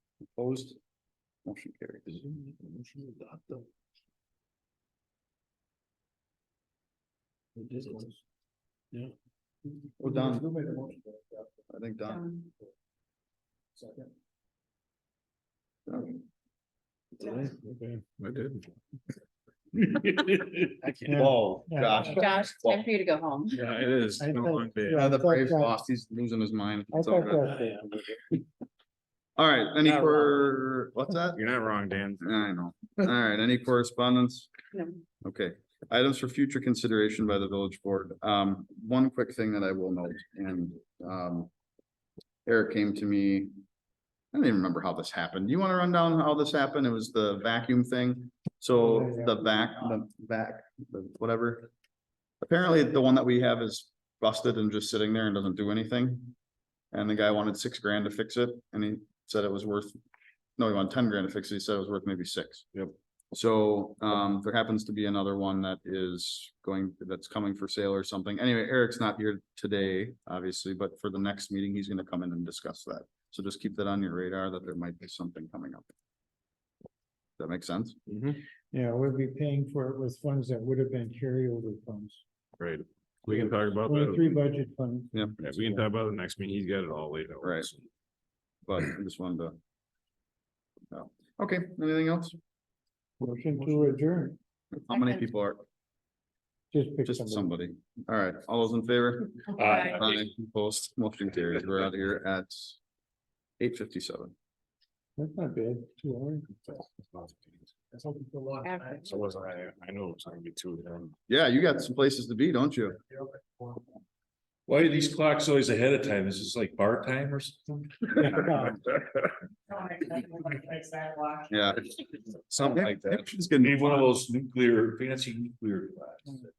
Opposed? Motion carried. Yeah. Well, Don- I think Don. Um, Don. Don. I did. I can't. Oh, gosh. Josh, it's time Well, for you to go home. Yeah, it is. I Been a thought- long day. yeah. yeah, The I thought Braves that- lost. He's losing his mind. I It's all thought good. that, All right, any Not for, what's that? You're not wrong, Dan. I know. All right, any correspondence? No. Okay, items for future consideration by the village board. Um, one quick thing that I will note and, um. Eric came to me. I don't even remember how this happened. Do you want to run down how this happened? It was the vacuum thing. So the vac, the vac, the whatever. Apparently, the one that we have is busted and just sitting there and doesn't do anything. And the guy wanted six grand to fix it and he said it was worth, no, he wanted ten grand to fix it. He said it was worth maybe six. Yep. So um, there happens to be another one that is going, that's coming for sale or something. Anyway, Eric's not here today, obviously, but for the next meeting, he's gonna come in and discuss that. So just keep that on your radar that there might be something coming up. That makes sense? yeah, we'll be paying for it with funds that would have been carryover funds, Right. We can talk about twenty-three that. budget funds. Yeah, Yeah, we can talk about the next meeting. He's got it all laid out. Right. but I just wanted to. No. Okay, anything else? Motion to adjourn, How many Second. people are, just pick just somebody? somebody. All right, all those in favor? Aye. Aye. Post, motion carries. We're out of here at eight fifty-seven. That's not bad, two hours. After. So was I, I know it's gonna be two of them. Yeah, you got some places to be, don't you? Why are these clocks always ahead of time? Is this like bar time or something? Yeah. Something like that. It's gonna be Need one of fun. those nuclear, fancy nuclear clocks.